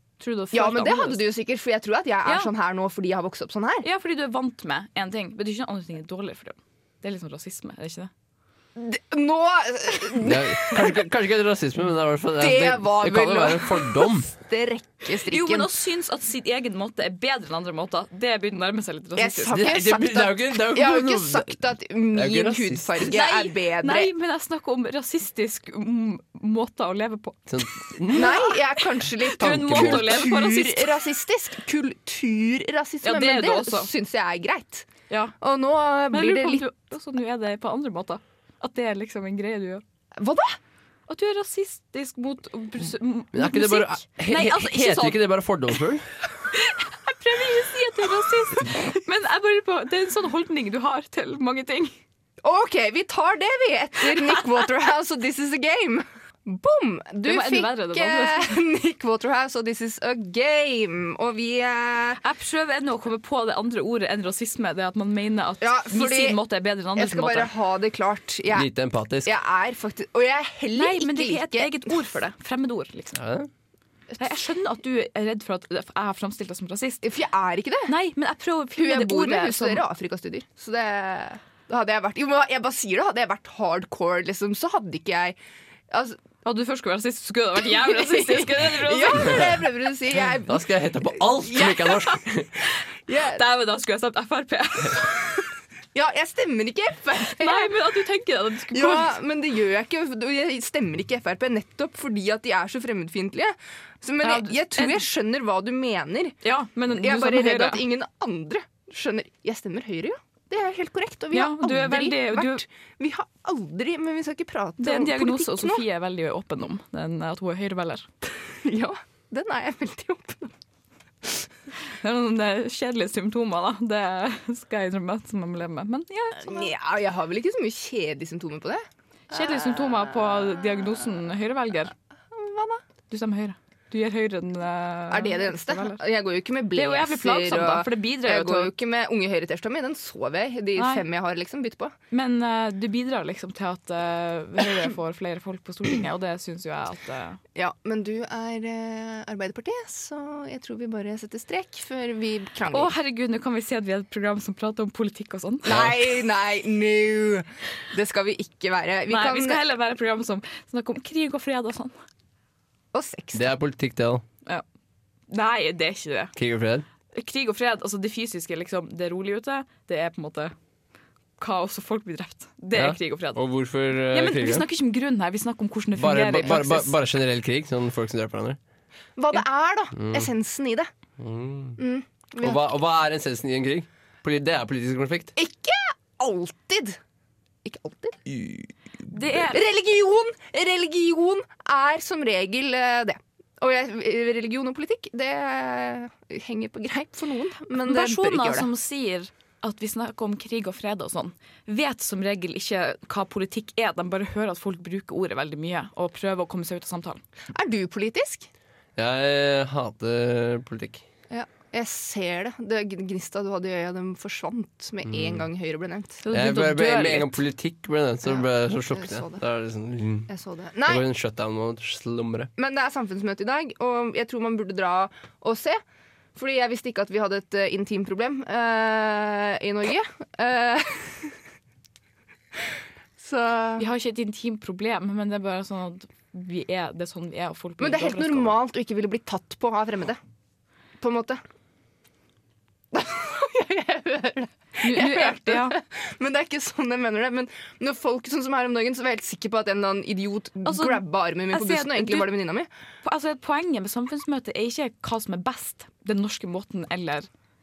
Tror du det hadde ja, følt men det hadde du annerledes? jo sikkert, for jeg tror at jeg er Ja. sånn her nå fordi jeg har vokst opp sånn her. Ja, fordi du er vant med én ting. Betyr ikke at andre ting er dårlig for deg. Det er litt sånn rasisme, er det ikke det? Nå eh, Det er- Kanskje, ikke- kanskje ikke helt rasisme, men det, er i hvert fall, Det var det kan vel jo være en fordom. det rekker strikken. Jo, men å synes at sin egen måte er bedre enn andre måter, det begynner å nærme seg litt Jeg rasistisk. har Det, ikke det, det sagt er jo at, ikke, det er jo jeg har jo noe- ikke sagt at er jo ikke min rasist. hudfarge er bedre. Nei, men jeg snakker om rasistisk mm, måte å leve på. sånn, Nei, jeg er kanskje litt Kun måte å leve på, rasist. kulturrasistisk. Kulturrasisme, Ja, det er men det også. det syns jeg er greit. Ja. Og nå Men blir jeg det lurer litt på om du også nå er det på andre måter. At det er liksom en greie du gjør. Hva da? At du er rasistisk mot brus- m- men er ikke det bare, musikk. he, Nei, he, altså, ikke heter sånn. ikke det bare fordomsfull? Prøver ikke å si at du er rasist, men jeg bare lurer på, det er en sånn holdning du har til mange ting. OK, vi tar det, vi, etter Nick Waterhouse og This Is A Game. Bom! Du Det var enda fikk verre, det var eh, Nick Waterhouse og This Is A Game, og vi eh, Jeg prøver ennå å komme på det andre ordet enn rasisme. Det er at man mener at Ja, min fordi- sin måte er bedre enn Jeg andres skal bare måte. ha det klart. Jeg, Lite empatisk. jeg er faktisk Og jeg er heller Nei, men det ikke er et eget ord for det. Fremmedord, liksom. Er det? Nei, Jeg skjønner at du er redd for at jeg har framstilt deg som rasist. For jeg er ikke det. Nei, men jeg sånn. prøver å Hun finne jeg det bor med, ordet hun studerer Afrikastudier. Så det, da hadde jeg vært Jo, men jeg bare sier det. Hadde jeg vært hardcore, liksom, så hadde ikke jeg altså, Hadde du først skulle være rasist, så skulle du ha vært jævlig rasistisk. Det er det du prøver å Ja, si. det er det jeg prøver å si. Jeg, Da skal jeg hete på alt som ikke er norsk! jeg, Dæven, da skulle jeg stemt Frp. ja, jeg stemmer ikke Frp. Nei, men at du tenker deg at du skulle Ja, komme men det gjør jeg ikke. og Jeg stemmer ikke Frp, nettopp fordi at de er så fremmedfiendtlige. Så, men Ja, jeg, du- jeg tror jeg skjønner hva du mener. Ja, men du Jeg er som bare hører redd at ingen andre skjønner. Jeg stemmer Høyre, ja. Det er helt korrekt. Og vi Ja, har du aldri er veldig- du- vært Vi har aldri Men vi skal ikke prate Det er en om diagnose politikk nå. Sofie er veldig åpen om, den, at hun er høyrevelger. Ja, den er jeg veldig åpen om. Det er noen eh, kjedelige symptomer, da. Det skal jeg innrømme at man må leve med. Men ja, sånn er det. Nja, jeg har vel ikke så mye kjedelige symptomer på det. kjedelige symptomer på diagnosen høyrevelger. Hva da? Du stemmer høyre. Du gjør høyre enn eh, Er det det eneste? Jeg går jo ikke med Det blazer. er jo jævlig plagsomt, da, for det bidrar Jeg jo går til jo ikke med Unge Høyre-T-skjorta mi. Den sover jeg i. De Nei. fem jeg har, liksom. Bytt på. Men eh, det bidrar liksom til at eh, Høyre får flere folk på Stortinget, og det syns jo jeg at eh, Ja, Men du er eh, Arbeiderpartiet, så jeg tror vi bare setter strek før vi Å, krangler. herregud, nå kan vi si at vi er et program som prater om politikk og sånn. Nei, nei, no! Det skal vi ikke være. Vi Nei, kan vi skal heller være et program som snakker om krig og fred og sånn. Og sex. Det er politikk, det, da. Nei, det er ikke det. Krig og fred. Krig og fred, altså det fysiske, liksom, det er rolig ute. Det er på en måte kaos og folk blir drept. Det er Ja. krig og fred. Og hvorfor uh, Ja, men Vi kriger? snakker ikke om grunn her, vi snakker om hvordan det Bare, fungerer ba, i bare, ba, praksis. bare generell krig, sånn folk som dreper hverandre. Hva det er, da. Essensen i det. Og hva, og hva er essensen i en krig? Poli- Det er politisk konflikt. Ikke alltid. Ikke alltid. Det er Religion! Religion er som regel eh, det. Og jeg, eh, religion og politikk, det eh, henger på greip for noen, men det bør ikke personer gjøre det. som sier at vi snakker om krig og fred og sånn, vet som regel ikke hva politikk er. De bare hører at folk bruker ordet veldig mye og prøver å komme seg ut av samtalen. Er du politisk? Jeg eh, hater politikk. Ja, jeg ser det. Det gn- Gnista du hadde i øya, den forsvant med Mm. en gang Høyre ble nevnt. Så det Jeg begynte ble, å ble, dø med en litt. gang politikk ble nevnt, så, Ja, ble, så jeg slokket så jeg. det. Da er det sånn mm. Jeg så det. Det Nei, var en shutdown mode. Slumre. men det er samfunnsmøte i dag, og jeg tror man burde dra og se. Fordi jeg visste ikke at vi hadde et eh, intimproblem eh, i Norge. Eh, så Vi har ikke et intimt problem, men det er bare sånn at vi er, det er sånn vi er. Og folk blir Men det er helt overrasket. normalt å ikke ville bli tatt på av fremmede. På en måte. Nå- nå- hørte ja. Men det er ikke sånn jeg mener det. Men når folk sånn som her om dagen, så var jeg helt sikker på at en eller annen idiot Altså, grabba armen min jeg på ser- bussen, og egentlig du- var det venninna mi. Po- Altså, poenget med samfunnsmøtet er ikke hva som er best, den norske måten eller